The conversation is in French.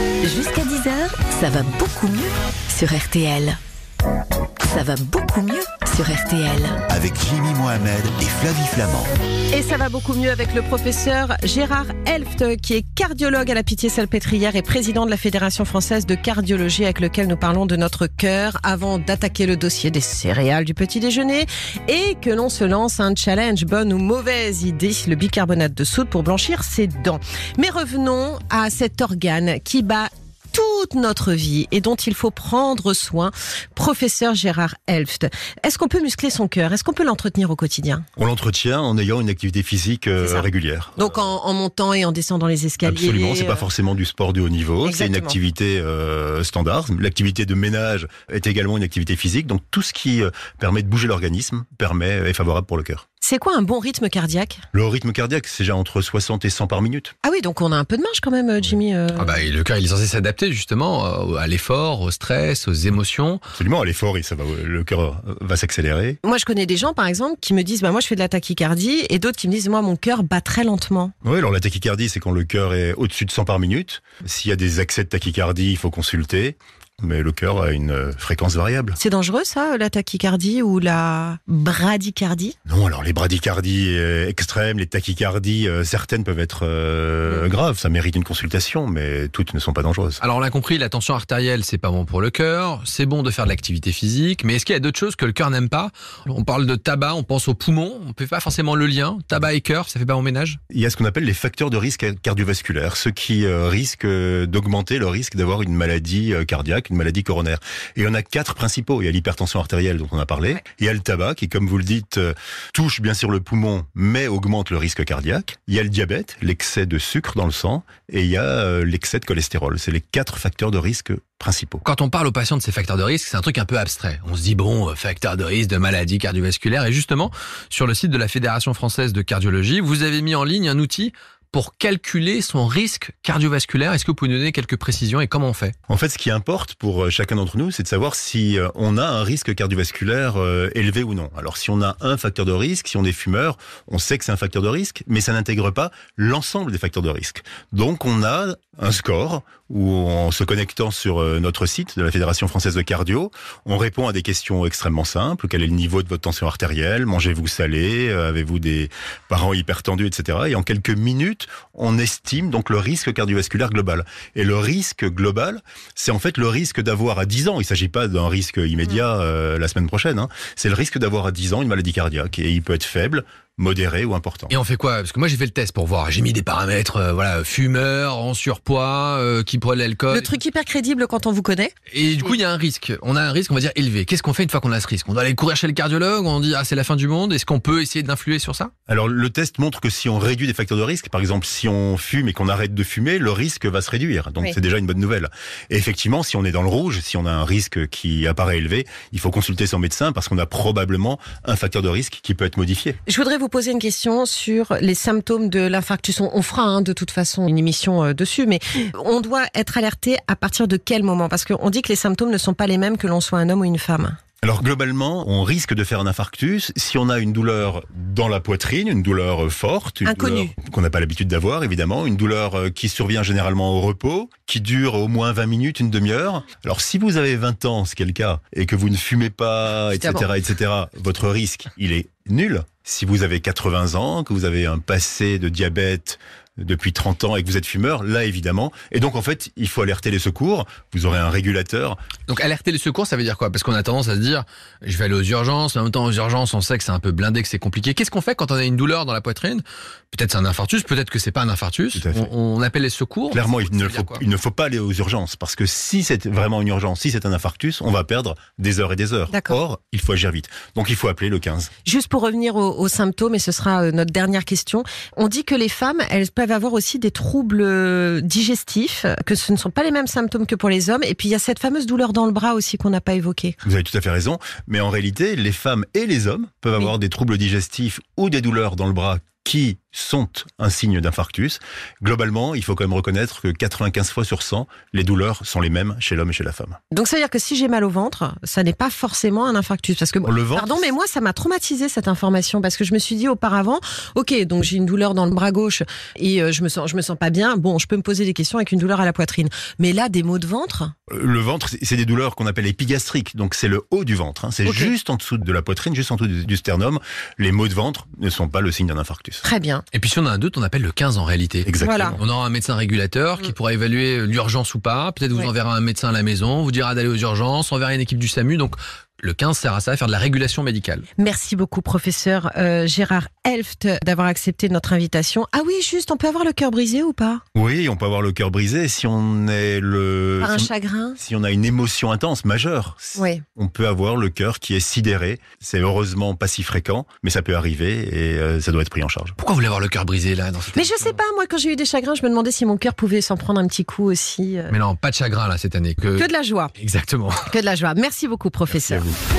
Jusqu'à 10h, ça va beaucoup mieux sur RTL. Ça va beaucoup mieux sur RTL. Avec Jimmy Mohamed et Flavie Flamand. Et ça va beaucoup mieux avec le professeur Gérard Elft, qui est cardiologue à la Pitié-Salpêtrière et président de la Fédération française de cardiologie, avec lequel nous parlons de notre cœur avant d'attaquer le dossier des céréales du petit déjeuner et que l'on se lance un challenge, bonne ou mauvaise idée, le bicarbonate de soude pour blanchir ses dents. Mais revenons à cet organe qui bat toute notre vie et dont il faut prendre soin, professeur Gérard Elft. Est-ce qu'on peut muscler son cœur? Est-ce qu'on peut l'entretenir au quotidien? On l'entretient en ayant une activité physique euh, régulière. Donc en, en montant et en descendant les escaliers. Absolument, c'est euh, pas forcément du sport de haut niveau, c'est une activité euh, standard. L'activité de ménage est également une activité physique, donc tout ce qui euh, permet de bouger l'organisme permet est favorable pour le cœur. C'est quoi un bon rythme cardiaque? Le rythme cardiaque, c'est déjà entre 60 et 100 par minute. Ah oui, donc on a un peu de marge quand même, euh, Jimmy. euh. Ah bah, et le cœur, il est censé s'adapter justement euh, à l'effort, au stress, aux émotions. Absolument, à l'effort, et ça va, le cœur va s'accélérer. Moi, je connais des gens, par exemple, qui me disent, bah moi, je fais de la tachycardie, et d'autres qui me disent, moi, mon cœur bat très lentement. Oui, alors la tachycardie, c'est quand le cœur est au-dessus de 100 par minute. S'il y a des accès de tachycardie, il faut consulter. Mais le cœur a une euh, fréquence variable. C'est dangereux, ça, la tachycardie ou la bradycardie? Non, alors les bradycardies euh, extrêmes, les tachycardies, euh, certaines peuvent être euh, graves. Ça mérite une consultation, mais toutes ne sont pas dangereuses. Alors on l'a compris, la tension artérielle, c'est pas bon pour le cœur, c'est bon de faire de l'activité physique, mais est-ce qu'il y a d'autres choses que le cœur n'aime pas? On parle de tabac, on pense aux poumons, on fait pas forcément le lien, tabac et cœur, ça fait pas bon ménage? Il y a ce qu'on appelle les facteurs de risque cardiovasculaire, ceux qui euh, risquent euh, d'augmenter le risque d'avoir une maladie euh, cardiaque, une maladie coronaire. Et on a quatre principaux. Il y a l'hypertension artérielle dont on a parlé. Il y a le tabac qui, comme vous le dites, euh, touche bien sûr le poumon, mais augmente le risque cardiaque. Il y a le diabète, l'excès de sucre dans le sang, et il y a euh, l'excès de cholestérol. C'est les quatre facteurs de risque principaux. Quand on parle aux patients de ces facteurs de risque, c'est un truc un peu abstrait. On se dit, bon, euh, facteurs de risque de maladie cardiovasculaire. Et justement, sur le site de la Fédération française de cardiologie, vous avez mis en ligne un outil pour calculer son risque cardiovasculaire. Est-ce que vous pouvez nous donner quelques précisions et comment on fait? En fait, ce qui importe pour euh, chacun d'entre nous, c'est de savoir si euh, on a un risque cardiovasculaire euh, élevé ou non. Alors, si on a un facteur de risque, si on est fumeur, on sait que c'est un facteur de risque, mais ça n'intègre pas l'ensemble des facteurs de risque. Donc, on a un score où en se connectant sur euh, notre site de la Fédération française de cardio, on répond à des questions extrêmement simples. Quel est le niveau de votre tension artérielle? Mangez-vous salé? Euh, Avez-vous des parents hypertendus, etc. Et en quelques minutes, on estime donc le risque cardiovasculaire global. Et le risque global, c'est en fait le risque d'avoir à 10 ans, il ne s'agit pas d'un risque immédiat euh, la semaine prochaine, hein. c'est le risque d'avoir à 10 ans une maladie cardiaque. Et il peut être faible, modéré ou important. Et on fait quoi? Parce que moi j'ai fait le test pour voir. J'ai mis des paramètres, euh, voilà, fumeur, en surpoids, euh, qui prend de l'alcool. Le truc hyper crédible quand on vous connaît. Et du coup, il y a un risque. On a un risque, on va dire, élevé. Qu'est-ce qu'on fait une fois qu'on a ce risque? On doit aller courir chez le cardiologue On dit, ah, c'est la fin du monde Est-ce qu'on peut essayer d'influer sur ça? Alors le test montre que si on réduit des facteurs de risque, par exemple si on fume et qu'on arrête de fumer, le risque va se réduire. Donc Oui. c'est déjà une bonne nouvelle. Et effectivement, si on est dans le rouge, si on a un risque qui apparaît élevé, il faut consulter son médecin parce qu'on a probablement un facteur de risque qui peut être modifié. Je voudrais vous poser une question sur les symptômes de l'infarctus. On, on fera hein, de toute façon une émission euh, dessus, mais on doit être alerté à partir de quel moment? Parce qu'on dit que les symptômes ne sont pas les mêmes que l'on soit un homme ou une femme. Alors globalement, on risque de faire un infarctus si on a une douleur dans la poitrine, une douleur euh, forte, une Inconnue. douleur qu'on n'a pas l'habitude d'avoir évidemment, une douleur euh, qui survient généralement au repos, qui dure au moins 20 minutes, une demi-heure. Alors si vous avez 20 ans, ce qui est le cas, et que vous ne fumez pas, etc., etc., votre risque, il est nul. Si vous avez 80 ans, que vous avez un passé de diabète depuis 30 ans et que vous êtes fumeur, là évidemment. Et donc en fait, il faut alerter les secours. Vous aurez un régulateur. Donc alerter les secours, ça veut dire quoi? Parce qu'on a tendance à se dire, je vais aller aux urgences, mais en même temps aux urgences, on sait que c'est un peu blindé, que c'est compliqué. Qu'est-ce qu'on fait quand on a une douleur dans la poitrine? Peut-être c'est un infarctus, peut-être que c'est pas un infarctus. On, on appelle les secours. Clairement, il ne, faut, quoi? il ne faut pas aller aux urgences parce que si c'est vraiment une urgence, si c'est un infarctus, on va perdre des heures et des heures. D'accord. Or, il faut agir vite. Donc il faut appeler le 15. Juste pour revenir aux, aux symptômes, et ce sera euh, notre dernière question, on dit que les femmes, elles peuvent avoir aussi des troubles euh, digestifs, que ce ne sont pas les mêmes symptômes que pour les hommes, et puis il y a cette fameuse douleur dans le bras aussi qu'on n'a pas évoquée. Vous avez tout à fait raison. Mais en réalité, les femmes et les hommes peuvent Oui. avoir des troubles digestifs ou des douleurs dans le bras qui sont un signe d'infarctus. Globalement, il faut quand même reconnaître que 95 fois sur 100, les douleurs sont les mêmes chez l'homme et chez la femme. Donc ça veut dire que si j'ai mal au ventre, ça n'est pas forcément un infarctus. Parce que, Le ventre, pardon, mais moi, ça m'a traumatisé cette information, parce que je me suis dit auparavant, ok, donc j'ai une douleur dans le bras gauche et euh, je me sens, je me sens pas bien. Bon, je peux me poser des questions avec une douleur à la poitrine. Mais là, des maux de ventre, Le ventre, c'est- des douleurs qu'on appelle épigastriques, donc c'est le haut du ventre. hein. C'est juste en dessous de la poitrine, juste en dessous du sternum. Les maux de ventre ne sont pas le signe d'un infarctus. très bien. Et puis si on a un doute, on appelle le 15 en réalité. Exactement. Voilà. On aura un médecin régulateur qui pourra évaluer l'urgence ou pas. Peut-être vous Oui. enverra un médecin à la maison, vous dira d'aller aux urgences, on enverra une équipe du SAMU. Donc le 15 sert à ça, à faire de la régulation médicale. Merci beaucoup, professeur euh, Gérard Elft, d'avoir accepté notre invitation. Ah oui, juste, on peut avoir le cœur brisé ou pas? Oui, on peut avoir le cœur brisé si on est le Par un si on- chagrin? si on a une émotion intense majeure. Oui. On peut avoir le cœur qui est sidéré. C'est heureusement pas si fréquent, mais ça peut arriver et euh, ça doit être pris en charge. Pourquoi vous voulez avoir le cœur brisé là dans cette Mais je sais pas, moi, quand j'ai eu des chagrins, je me demandais si mon cœur pouvait s'en prendre un petit coup aussi. euh. Mais non, pas de chagrin là cette année. Que, Que de la joie, Exactement. que de la joie. Merci beaucoup, Merci